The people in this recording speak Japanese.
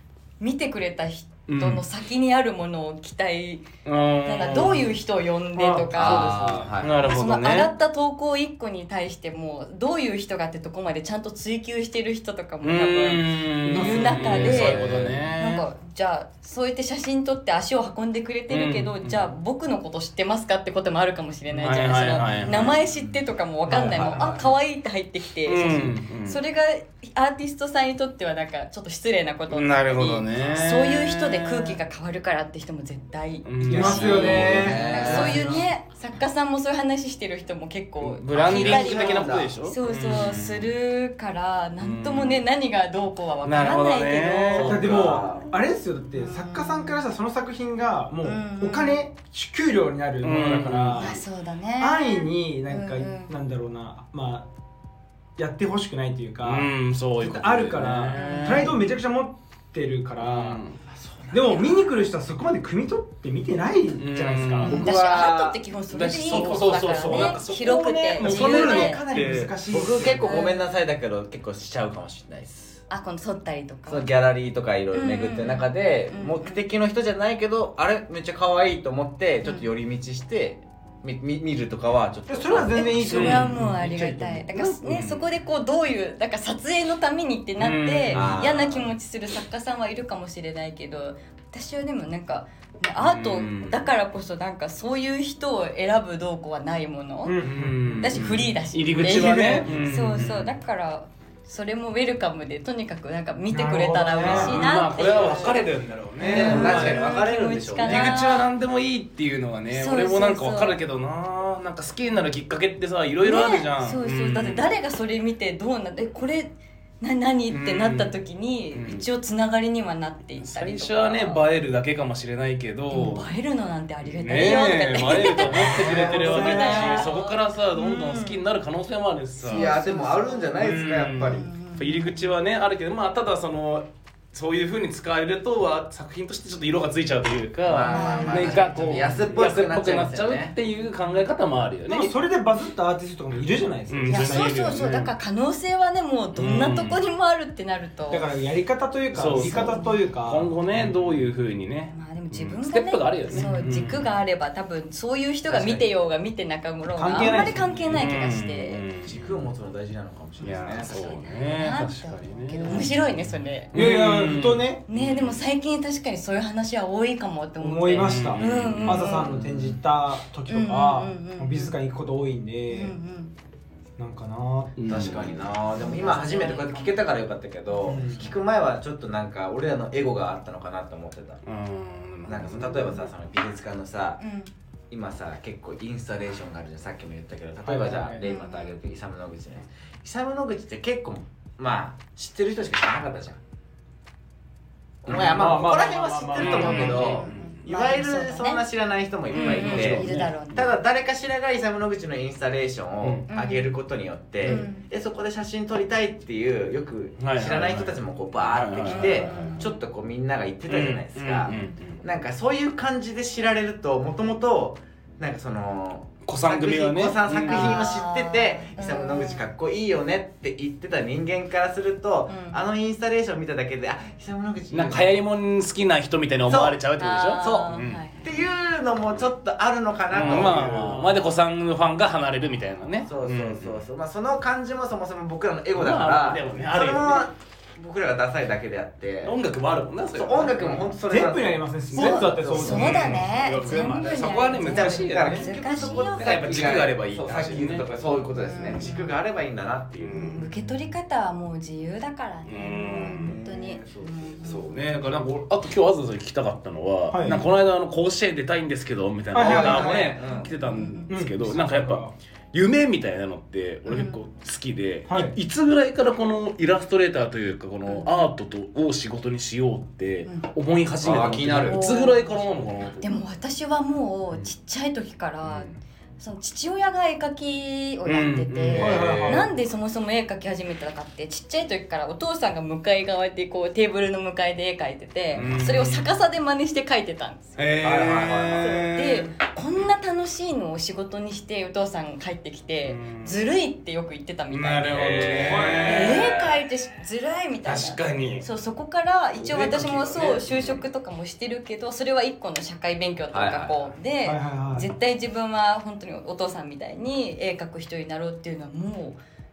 見てくれた人の先にあるものを期待、なんかどういう人を呼んでとか、あーはいなるそほのど上がねった投稿1個に対してもどういう人がってとこまでちゃんと追求してる人とかも多分いいる中でそういうことねなんかじゃあそうやって写真撮って足を運んでくれてるけど、うんじゃあ僕のこと知ってますかってこともあるかもしれないじゃはいはいはいなはいいその名前知ってとかも分かんないもん、はいはいはいあ可愛いって入ってきて写真うんうんそれがアーティストさんにとってはなんかちょっと失礼なことにななるりほどねそういう人で空気が変わるからって人も絶対いるしいますよねなんかそういうね作家さんもそういう話してる人も結構ブランディング聞い的たりなもことでしょそうそうするから何ともねうん何がどうこうは分からないなるほどけどだねってもうあれですよだって作家さんからしたらその作品がもうお金給料になるものだからまあそうだね安易になんかうんうんなんだろうなまあやってほしくないというかうんそういうことだあよねるからうんプライドをめちゃくちゃ持ってるかうらんでも見に来る人はそこまで汲み取って見てないじゃないですかうん僕だしはアートって基本それでいいことだからだしそうそうそうそうなんねかそこをね広くもてう自それ由よりもでかなり難しい僕結構ごめんなさいだけど結構しちゃうかもしれないですあこの撮ったりとそかのギャラリーとかいろいろ巡ってる中で、うん目的の人じゃないけど、あれめっちゃ可愛いと思ってちょっと寄り道して、みみ見るとかはちょっとそれは全然いいとそ思うれはもうありがたいだからうねんそこでこうどういうだから撮影のためにってなってうんあー嫌な気持ちする作家さんはいるかもしれないけど私はでもなんかアーうんトだからこそなんかそういう人を選ぶどうこうはないものうんうんだしフリーだし入り口はねっていうそうそうだからそれもウェルカムでとにかくなんか見てくれたら嬉しいまなあっこていれうは分かれるんだろうねでもまあ確かに分かれるんでしょうね気持ちか入なり口は何でもいいっていうのはねそうそう俺そうもなんか分かるけどななんか好きになるきっかけってさいろいろあるじゃんねそうそうだって誰がそれ見てどうなってこれな何ってなった時にうん一応つながりにはなっていったり最とか初はね映えるだけかもしれないけどうん映えるのなんてありがたいよとかねえ言って映えると思ってくれてるわけだしそそうだよこからさどんどん好きになる可能性もあるしさいやでもあるんじゃないですかやっぱり、うん入り口はねあるけどまあただそのそういうふうに使えるとは作品としてちょっと色がついちゃうというまあかまあなんかこう安っぽくなっちゃい安っぽくなまっすちゃようねっていう考え方もあるよでねもそれでバズったアーティストとかもいるじゃないですか、うんいや絶対そうそうそうだから可能性はねもうどんなとこにもあるってなるとだからやり方というかそう言い方というか今後ねどういうふうにねまあでも自分がねステップがあるよねそう軸があれば多分そういう人が見てようが見て中頃が関あ係んないでまりすよね関係ない気がして。軸を持つの大事なのかもしいれないやですそねう確かにねなって確か思うにけねど面白いねそれいやいやふとねねでも最近確かにそういう話は多いかもって思って思いました、うんうんうんあざさんの展示行った時とか、うんうんうんうん美術館行くこと多いんで、うんなんかなーっ確てかになでも今初めてこうやって聞けたからよかったけど、うん聞く前はちょっとなんか俺らのエゴがあったのかなと思ってたうんなんかその例えばさその美術館のさうんうん今さ結構インスタレーションがあるじゃんさっきも言ったけど例えばじゃはあいはい例また挙げるとイサム・ノグチねイサム・ノグチって結構まあ知ってる人しか知らなかったじゃんお前はまあまあこまあこら辺は知ってると思うけまあまあどいわゆるそんな知らない人もいっぱいいうんて、うんいるだろうねただ誰かしらがイサム・ノグチのインスタレーションを上げることによって、うんでそこで写真撮りたいっていうよくはいはいはい知らない人たちもこうバーって来はいてはいはいちょっとこうみんなが言ってたじゃないですか、うんうんうんなんかそういう感じで知られるともともとなんかその子さん組はね作品子さん作品を知ってて「うん久野野口かっこいいよね」って言ってた人間からすると、うんあのインスタレーション見ただけで「あ久野野口いいよねなんか流行りもん好きな人みたいに思われちゃうってことでしょそうあーうんはいっていうのもちょっとあるのかなと思う、まあまあまあで子さんのファンが離れるみたいなねそうそうそううそう、まあその感じもそもそも僕らのエゴだから、まあでもねあるよそねれも僕らがダサいだけであってん音楽もあるもんなそれそう音楽も本当それ全なん部ですによありますね全そう部だってそうそうだねうん全部にあるそこはね難しいだよからね結局そこだ難しいよからやっぱ軸があればいいそうさっき言ったとかそういうことですね、うん軸があればいいんだなっていう、うん受け取り方はもう自由だからねうん本当にそうそうそうそうねだからなんか俺あと今日あずさんに聞きたかったのは、はいなんかこの間あの甲子園出たいんですけどみたいなはいはいオはいーダーもね、うん来てたんですけど、うんなんかやっぱ夢みたいなのって俺結構好きで、うんはいい、いつぐらいからこのイラストレーターというかこのアートとを仕事にしようって思い始めたのあっーて気になるいつぐらいからなのかなとでも私はもうちっちゃい時から、その父親が絵描きをやっうてて、んうんはいはいはいなんでそもそも絵描き始めたかってちっちゃい時からお父さんが向かい側でこうテーブルの向かいで絵描いてて、うんそれを逆さで真似して描いてたんですよへはいはいはいでこんな楽しいのを仕事にしてお父さんが帰ってきてうんずるいってよく言ってたみたないるほでどね絵描いてしずるいみたいな確かにそうそこから一応私もお絵そ描うきがね就職とかもしてるけどそれは一個の社会勉強とはいかこうはいではいはい絶対自分は本当にお父さんみたいに絵描く人になろうっていうのはもう